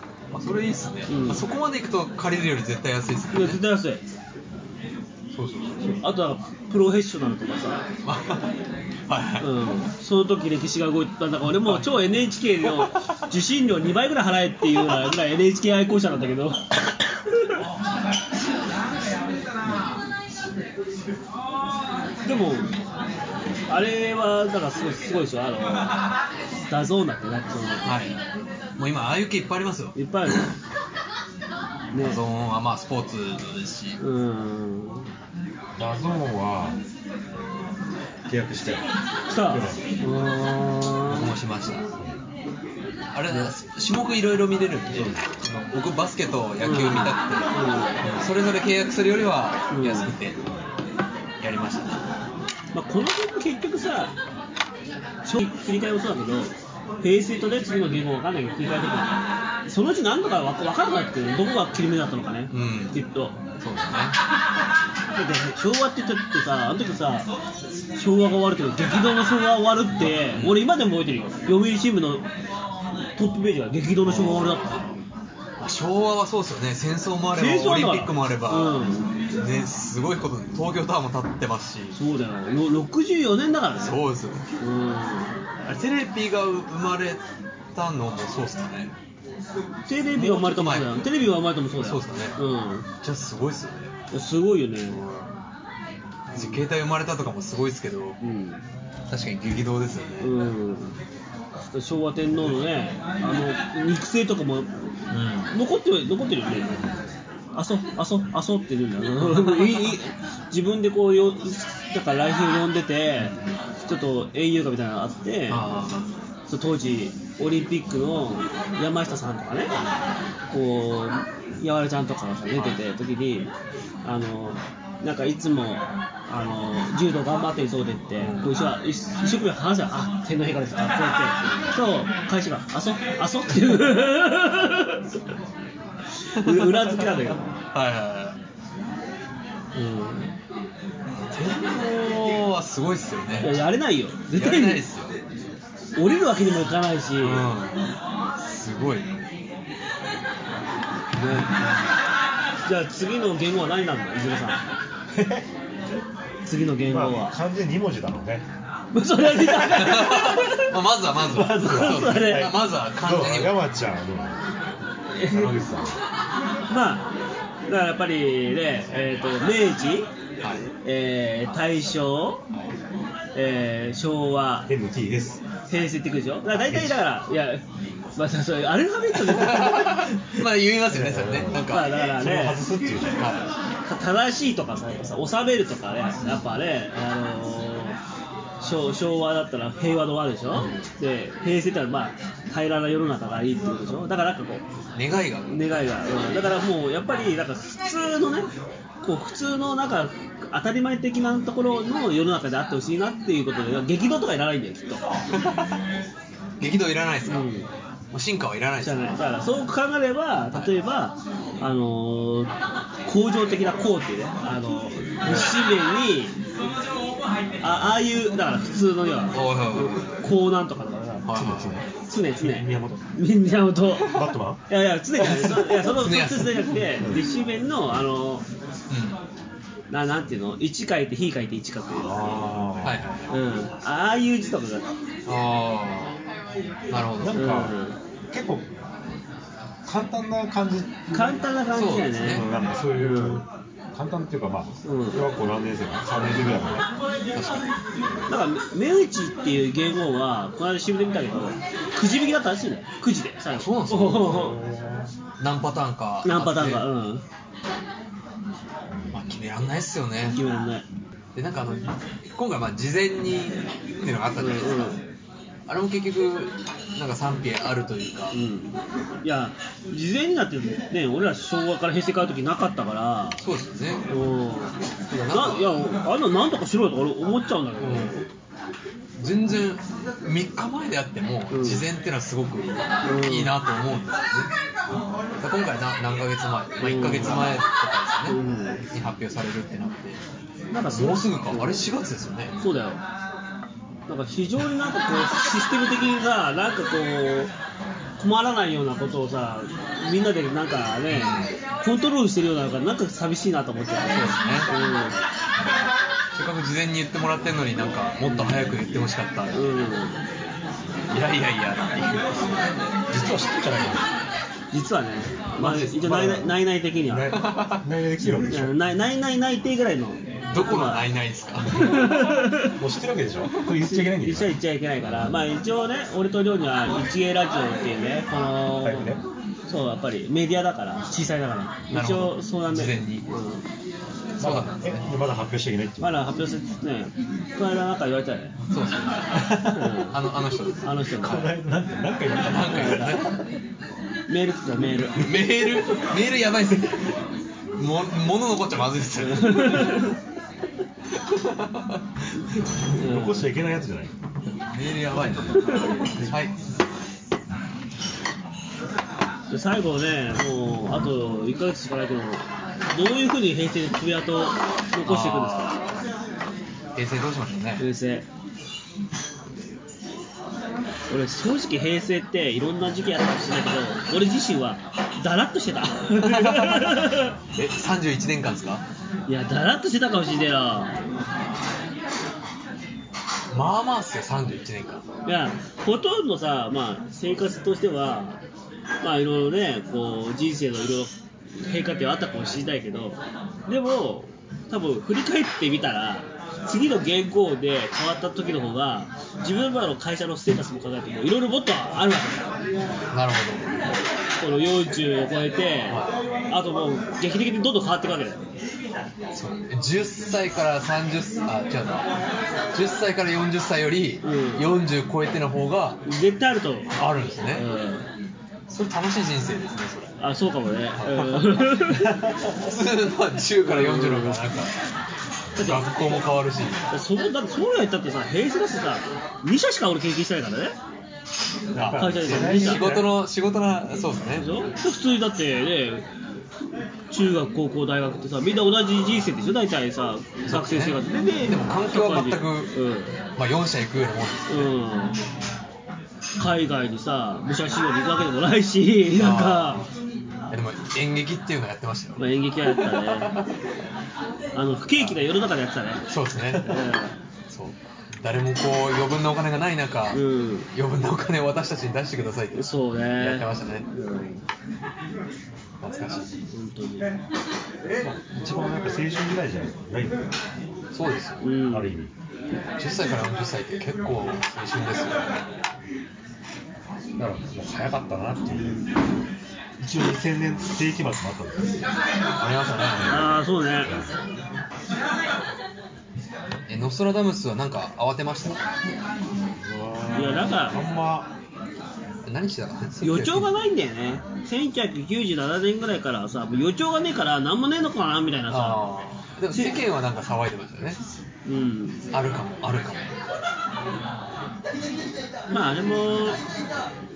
それいいっすね、うんあそこまでいくと借りるより絶対安いっすいねや、絶対安い。そうそうそうあとはプロフェッショナルとかさ、まあ はいはい、うん、その時歴史が動いたんだから、俺もう超 NHK の受信料2倍ぐらい払えっていうぐらい NHK 愛好者なんだけど。でも、あれは、だからすごい、すごいでしょ、あの、ダゾーンだって、なんかその、はい、もう今ああいう系いっぱいありますよいっぱいあるねダゾーンはまあスポーツですしうーんダゾーンは契約して来たうー僕んもしましたあれ種目いろいろ見れるんで、あの僕バスケと野球見たくて、それぞれ契約するよりは安くてやりましたね、まあ、このゲーム結局さちょ切り替えもそうだけどフェイスとね次のゲームも分かんないけど切り替えとかそのうち何度か分からなくなってくるどこが切り目だったのかね、うんきっとそうですねだって昭和って言ったってさあの時さ昭和が終わるけど激動の昭和が終わるって俺今でも覚えてるよ読売新聞のトップページが激動の昭和が終わるだったまあ昭和はそうですよね戦争もあれ戦争ばあオるリからンピックもあれば、うんね、すごいことで東京タワーも立ってますしそうだよよ64年だからねそうですようんあれテレビが生まれたのもそうですかねテレビは生まれたもそうだよもっと前テレビは生まれたもそうだそようですかねじゃあすごいですよねうんすごいよね携帯生まれたとかもすごいですけどうん、確かに激動ですよね、うん、昭和天皇のねあの肉声とかもうん残ってる残ってるよねあそうあそうあそうって言うんだ よいい自分でこうよだから来賓を呼んでてちょっと園遊会みたいなのがあってあそう当時オリンピックの山下さんとかねこうやわれちゃんとかがさ出てて時にあのなんかいつもあの柔道頑張ってるそうでってこう一緒は一一生懸命話せよあ天皇陛下ですあそうやってそう返しがあそうあそうっていう う裏付けなんだけはど、いはいはいう天皇はすごいっすよん、いやねやれないよ絶や対れにないっすよ、降りるわけにもいかないし、うん、すごいじゃあ次の言語は何なんだ、泉さん。次の言語まあは。完全に2文字だろう ねそれは見た。 まあまずはまずはまずはそうですそれねまあまずは完全にどう山ちゃんどう山口さんまあ、だからやっぱりね、えっ、と、明治、えー大正、えー昭和、 NT です平成ってくるでしょ。だから大体だから、いや、まあ、そういうアルファベッ トで。まあ言いますよねそれねなんまあ、だかからそれをね外。すっていうじゃん正しいとかさ、やっぱさ収めるとかね、やっぱね、あのー昭昭和だったら平和の和でしょ、で平成ってのはまあ平らな世の中がいいってことでしょ、だからなんかこう、願いが願いが、うんだからもうやっぱり、なんか普通のね、こう普通のなんか当たり前的なところの世の中であってほしいなっていうことで激動とかいらないんだよきっと、激動いらないですか、うんもう進化はいらないですじゃかないだからそう考えれば例えば、あのー、工場的な工っていうね、あのー、資源にあああいうだから普通の要はいはいはいはこうなんとかだからさはいそうです常ね々宮本宮本バットマンいやいや常に いやその常普にや通常じゃなくて立秋弁のあのうななんていうの一書いて非書いて一書くんはいはいうんああいう字とかがああなるほどなんかう結構簡単な感じ、ん簡単な感じだよそうですうねん、なんかそういう簡単っていうかまあうん小学校何年生か3年生ぐらいまでだから目打ちっていう言語はこの間新聞で見たけどくじ引きだったらしいねくじで最後そうなんですか何パターンか 何パターンかあっうんてまあ決めらんないっすよね決めらんないでなんかあの今回まあ事前にっていうのがあったじゃないですか、うんあれも結局なんか賛否あるというか、うんいや事前になってね俺ら昭和から平成変わる時なかったからそうですよねうんないやあんななんとかしろよとか俺思っちゃうんだけど、全然3日前であってもうん事前ってのはすごくいいなと思うんですよね、だから今回な何ヶ月前、まあ、1ヶ月前とかですよね、うんに発表されるってなってなんかもうすぐかあれ4月ですよねそうだよなんか非常になんかこうシステム的にさなんかこう困らないようなことをさみんなでなんかねコントロールしてるようなのがなんか寂しいなと思ってそうですせっかく事前に言ってもらってるのになんかもっと早く言ってほしかった、ういん、うん、やいやいやっていう実は知ってんじゃない実はねまあマジです一応内々内々的にはかな内々できるわけでし ょ内内内内定ぐらいのどこのないないですかもう知ってるわけでしょこれ言っちゃいけないんだ一緒よは言っちゃいけないから、まあ一応ね、俺と亮には一芸ラジオっていうね、この、はいねそう、やっぱりメディアだから、小さいだから、なるほ 一ど応そうなんで、事前にうんそうだったんですえねまだ発表しちゃいけないっていうまだ発表せずね、この間なんか言われたよね、そう ですね あのあの人ですあの人に。この間なんて何回言ったなんか言われたメール来てた、メール。メール、メールやばいっすね。も、物残っちゃまずいっすよね。うん残しちゃいけないやつじゃないメールやばいな。はい。で最後ね、もうあと1ヶ月しかないけど、どういうふうに平成に爪痕を残していくんですか、平成どうしましょうね。平成俺正直平成っていろんな時期あったかもしれないけど俺自身はだらっと してたえ、三十一年間ですか。いやだらっとしてたかもしれないなまあまあっすよ、三十一年間。いやほとんどさ、まあ、生活としてはまあいろいろねこう人生のいろいろ変化点はあったかもしれないけどでも多分振り返ってみたら次の元号で変わった時の方が自分らの会社のステータスも考えてもいろいろもっとあるわけだなるほこの40を超えて、あともう劇的にどんどん変わっていくわけだよ。ど。そう、十歳から三十、あ、違うな。十歳から四十歳よりう、ん四十超えての方が。絶対あると思う。あるんですね。うんそれ楽しい人生ですね、それ。あ、そうかもね。う ん普通は10から40の方がなんか学校も変わるしそこだってそうやったってさ、平成だってさ、2社しか俺経験してないからね。あ会社で世代2に社。仕事の仕事なそうですねでしょ普通にだってね、中学、高校、大学ってさ、みんな同じ人生でしょ、大体さ、学生生活で、ね。でも環境は全くうんまあ4社行くようなもんですうん海外にさ、武者修行に行くわけでもないし、なんか、でも演劇っていうのやってましたよまあ、演劇はやったね、あの不景気な世の中でやってたね、そうですねうそう誰もこう余分なお金がない中ん、余分なお金を私たちに出してくださいってうん、そうやっね、てましたね懐かしい本当に、一番なんか青春時代じゃないのそうですようん、ある意味10歳から40歳って結構青春ですよだからもう早かったなっていう一応2000年世紀末もあったんですよありましたねああ、そうね、えノストラダムスはなんか慌てましたいやなんかあんま何してたの予兆がないんだよね1997年ぐらいからさもう予兆がねえから何もねえのかなみたいなさあーでも世間はなんか騒いでましたよねうんあるかもあるかも まああれも